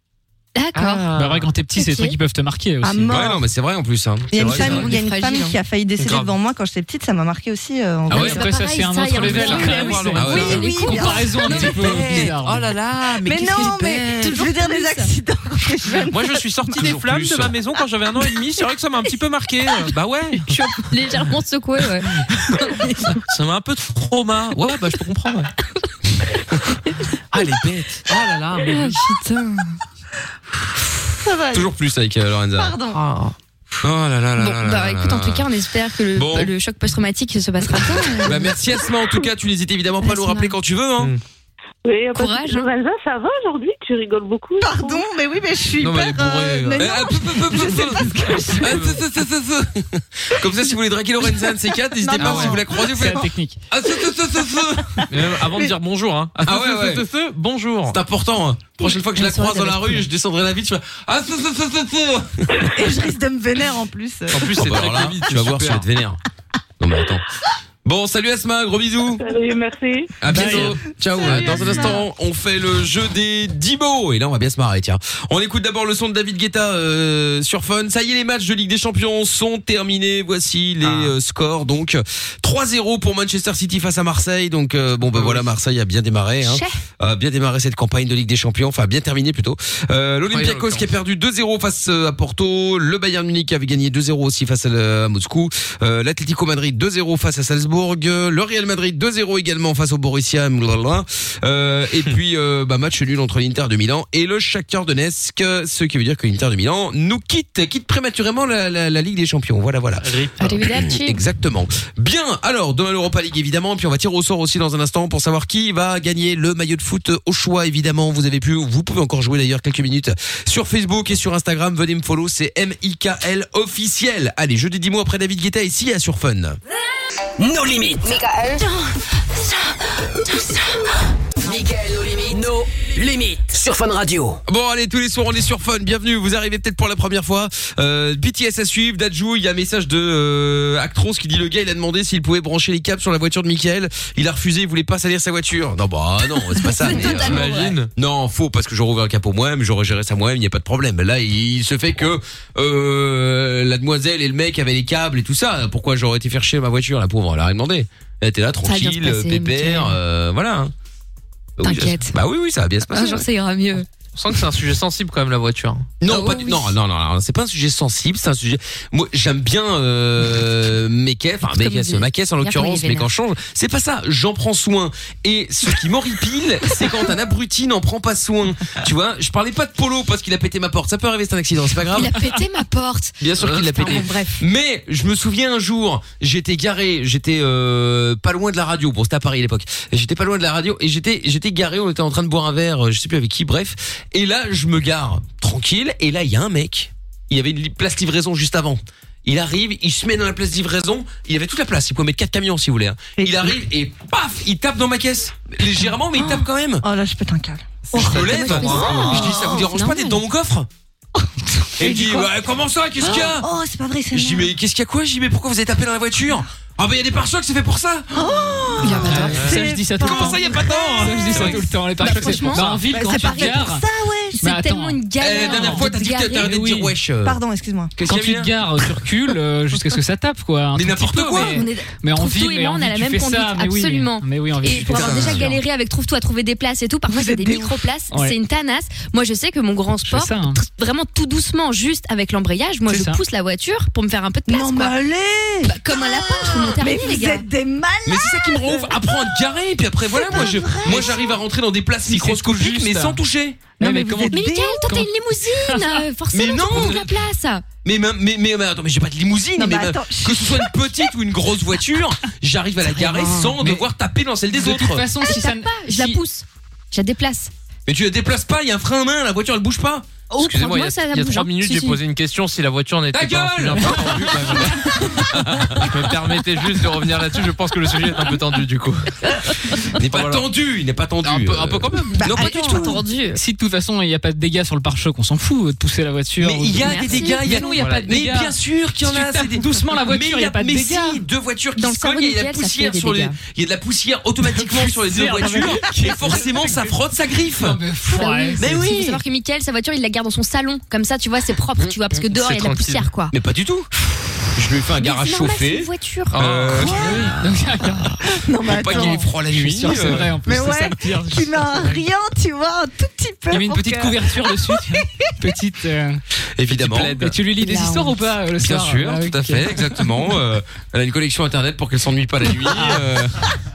Ah. D'accord. Bah, vrai, quand t'es petit, c'est des Ok. trucs qui peuvent te marquer Ah, aussi. mort. Ouais, non, mais c'est vrai en plus. Hein. Il y a C'est une vrai, c'est femme, vrai. il y a une Fragile, femme hein. qui a failli décéder Grave. devant moi quand j'étais petite, ça m'a marqué aussi. euh, en Ah vrai. ouais, c'est Après, pas ça, pareil, c'est un ça, il y a autre un level. vrai Rien à lien, oui, voir, c'est Laurent. vrai. C'est Oui, une oui, comparaison un oui. petit peu Mais- bizarre. là là, Mais non, mais je veux dire des accidents. Moi je suis sorti des Toujours flammes plus. de ma maison quand j'avais un an et demi, c'est vrai que ça m'a un petit peu marqué. Euh, Bah ouais, Je suis légèrement secouée, ouais. ça m'a un peu de trauma. Ouais, ouais, bah je peux comprendre. ouais. Ah les bêtes. Oh là là, mais oui. Ah, Putain. Ça va. Toujours plus avec euh, Lorenza. Pardon. Ah. Oh là là là Bon, là là bah là écoute, en là tout là. cas, on espère que le, Bon. le choc post-traumatique se passera bien. euh, Bah merci Asma en tout cas, tu n'hésites évidemment pas à nous Asma. rappeler quand tu veux hein. Mm. Oui, après, Courage, hein. Lorenza, ça va aujourd'hui Tu rigoles beaucoup. je trouve. Pardon, mais oui, mais je suis Non, mais elle hyper. est euh, mais bourrée, Eh, non, ah, peu, peu, peu, peu, je sais peu. pas ce que je- Ah, ça, ça, ça, ça, ça. Comme ça si vous voulez draguer Lorenza c 4 n'hésitez Ah Non, pas non. si vous la croisez vous C'est faites la technique. Ah, ça, ça, ça, ça, ça. Mais même avant de dire bonjour, hein. Ah ouais, ouais. Ce, ce, ce, Bonjour. C'est important. hein. Prochaine fois que je la Bonne soirée, croise dans la David. rue, je descendrai la vitre, je fais Ah ça, ça, ça, ça, ça. Et je risque de me vénère en plus. En plus, c'est Bon, bah, très alors là, Covid, tu vas voir, super. tu vas être vénère. Non mais attends. Bon, salut Asma, gros bisous. Salut, merci. À Bye. bientôt. Ciao. Salut, dans un Asma. instant, on fait le jeu des 10 mots. Et là, on va bien se marrer, tiens. On écoute d'abord le son de David Guetta euh, sur Fun. Ça y est, les matchs de Ligue des Champions sont terminés. Voici les Ah. euh, scores. Donc, 3-0 pour Manchester City face à Marseille. Donc, euh, bon, bah voilà, Marseille a bien démarré. Hein. Chef. A bien démarré cette campagne de Ligue des Champions. Enfin, bien terminé plutôt. Euh, L'Olympiakos Incroyable, qui a perdu 2-0 face euh, à Porto. Le Bayern Munich avait gagné 2-0 aussi face à, la- à Moscou. Euh, L'Atlético Madrid 2-0 face à Salzbourg. Wolfsburg, euh, le Real Madrid 2-0 également face au Borussia, blablabla. Euh, et puis euh, bah, match nul entre l'Inter de Milan et le Shakhtar Donetsk, euh, ce qui veut dire que l'Inter de Milan nous quitte, quitte prématurément la, la- la Ligue des Champions. Voilà, voilà. Arrivederci. Exactement. Bien, alors demain l'Europa League évidemment, puis on va tirer au sort aussi dans un instant pour savoir qui va gagner le maillot de foot au choix évidemment. Vous avez pu, vous pouvez encore jouer d'ailleurs quelques minutes sur Facebook et sur Instagram. Venez me follow, c'est MIKL officiel. Allez, je dis 10 mots après David Guetta et Sia sur Fun. Nos limites. Michael. Michael, nos limites. Nos limites. Sur Fun Radio. Bon allez tous les soirs on est sur Fun, bienvenue, vous arrivez peut-être pour la première fois. Euh, BTS à suivre, Dajou, il y a un message de euh, Actros qui dit le gars il a demandé s'il pouvait brancher les câbles sur la voiture de Michael, il a refusé, il voulait pas salir sa voiture. Non bah non, c'est pas ça. mais, euh, Totalement j'imagine. Non, faux parce que j'aurais ouvert le capot moi-même, j'aurais géré ça moi-même, il n'y a pas de problème. Là, il se fait que euh, la demoiselle et le mec avaient les câbles et tout ça. Pourquoi j'aurais été faire chier ma voiture la pauvre, elle a rien demandé. Elle était là va bien se tranquille, passer, pépère, Michael. euh, voilà. Bah oui, ça- T'inquiète. Bah oui oui, ça va bien se passer. Un jour, ça ira mieux. On sent que c'est un sujet sensible quand même la voiture. Non, Ah pas du- non, non, non, non, c'est pas un sujet sensible, c'est un sujet. Moi, j'aime bien euh, mes caisses, enfin mes Comme caisses, il est. ma caisse en Il y a pas l'occurrence, les mais quand vénères. je change, c'est pas ça. J'en prends soin. Et ce qui m'horripile, c'est quand un abruti n'en prend pas soin. Tu vois, je parlais pas de Polo parce qu'il a pété ma porte. Ça peut arriver, c'est un accident, c'est pas grave. Il a pété ma porte. Ah. Bien sûr qu'il l'a Putain, pété. bon, bref. Mais je me souviens un jour, j'étais garé, j'étais euh, pas loin de la radio. Bon, c'était à Paris à l'époque. J'étais pas loin de la radio et j'étais j'étais garé. On était en train de boire un verre, euh, je sais plus avec qui. Bref, et là je me gare tranquille et là il y a un mec. Il y avait une li- place livraison juste avant. Il arrive, il se met dans la place livraison. Il y avait toute la place. Il pouvait mettre quatre camions si vous voulez. hein. Il arrive et paf, il tape dans ma caisse légèrement, mais il tape quand même. Oh là, je pète un câble. Oh, Je me lève, fais ça. Oh, je dis ça vous dérange C'est pas d'être dans mon coffre Et il dit dit quoi bah, comment ça Qu'est-ce qu'il y a Oh, oh, c'est pas vrai, c'est Je dis mais qu'est-ce qu'il y a quoi Je dis mais pourquoi vous avez tapé dans la voiture Ah bah il y a des pare-chocs, c'est fait pour ça Il y a pas tort. Ça, je dis ça tout le temps. Comment ça, il y a pas tort Ça, je dis ça tout le temps. Les pare-chocs, c'est pour ça. En ville, quand tu gares. Mais attends. Eh, La dernière fois, t'as dit que t'as arrêté de dire wesh. euh, Pardon, excuse-moi. Qu'est-ce Quand qu'il y tu a te gares, tu recules euh, jusqu'à ce que ça tape, quoi. Un Mais tout n'importe petit peu, quoi. mais- On est- Mais en Trouve-toi ville, et mais moi, en on a ville, la tu même fais conduite, ça, mais oui, mais- absolument. Mais oui, en ville, Et tu pour fais avoir ça. déjà galéré avec Trouve-toi à trouver des places et tout, parfois c'est des micro-places, Ouais. c'est une tanasse. Moi je sais que mon grand sport, ça, hein. tr- vraiment tout doucement, juste avec l'embrayage, moi C'est je ça. pousse la voiture pour me faire un peu de place. Non mais allez Comme un lapin, je suis terminé Mais les vous gars. êtes des malades Mais c'est ça qui me rend ouf. Apprends à te garer, et puis après voilà, moi je, moi j'arrive à rentrer dans des places microscopiques, mais sans toucher. mais, Mickaël, toi t'as une limousine, euh, forcément Mais tu prends non. toute la place. Mais, même- mais, mais, mais attends, mais j'ai pas de limousine, Non, mais mais même- attends. que ce soit une petite ou une grosse voiture, j'arrive à la garer sans devoir taper dans celle des autres. Ah, je tape pas, je la pousse, je la déplace. Mais tu la déplaces pas, il y a un frein à main, la voiture elle bouge pas. Oh, Excusez-moi, il y a, franchement, ça il y a bouge, trois hein. minutes, Si, j'ai si. posé une question si la voiture n'était Ta pas un sujet gueule important, quand même. Je me permettais juste de revenir là-dessus, je pense que le sujet est un peu tendu du coup. Il n'est pas tendu, il n'est pas tendu. euh. Un peu, un peu quand même. Bah, non, Bah, pas du tout. Si de toute façon il n'y a pas de dégâts sur le pare-choc, on s'en fout de pousser la voiture. Mais il y a des dégâts, il y a, Mais non, il n'y a pas de Mais dégâts. bien sûr qu'il y en Si tu a. tapes c'est des- doucement la voiture, Mais il n'y a pas de mais dégâts. si, deux voitures qui Dans le se cognent, il y a de la cerveau nickel, ça fait poussière des sur les, dégâts. il y a de la poussière automatiquement sur les deux Poussière, voitures, ouais. et forcément ça frotte, ça griffe. Ouais, Mais Bah c'est- Il faut oui. savoir que Mickaël, sa voiture, il la garde dans son salon. Comme ça, tu vois, c'est Mmh, propre, tu vois, parce que dehors, il y a de la poussière, quoi. Mais pas du tout. Je lui fais un garage c'est normal, c'est chauffé. une voiture. Ah Euh, Non, mais Faut pas qu'il ait froid la nuit. sûr, c'est euh. vrai, en plus, Mais ouais, tu n'as rien, tu vois, un tout petit peu. Il y avait une pour petite que- couverture dessus. tu vois. Petite. euh, Évidemment. Et tu lui lis des La histoires ou pas euh, le Bien soir sûr, Ah, tout à ok. fait, exactement. Euh, elle a une connexion internet pour qu'elle s'ennuie pas la nuit. Ah. euh,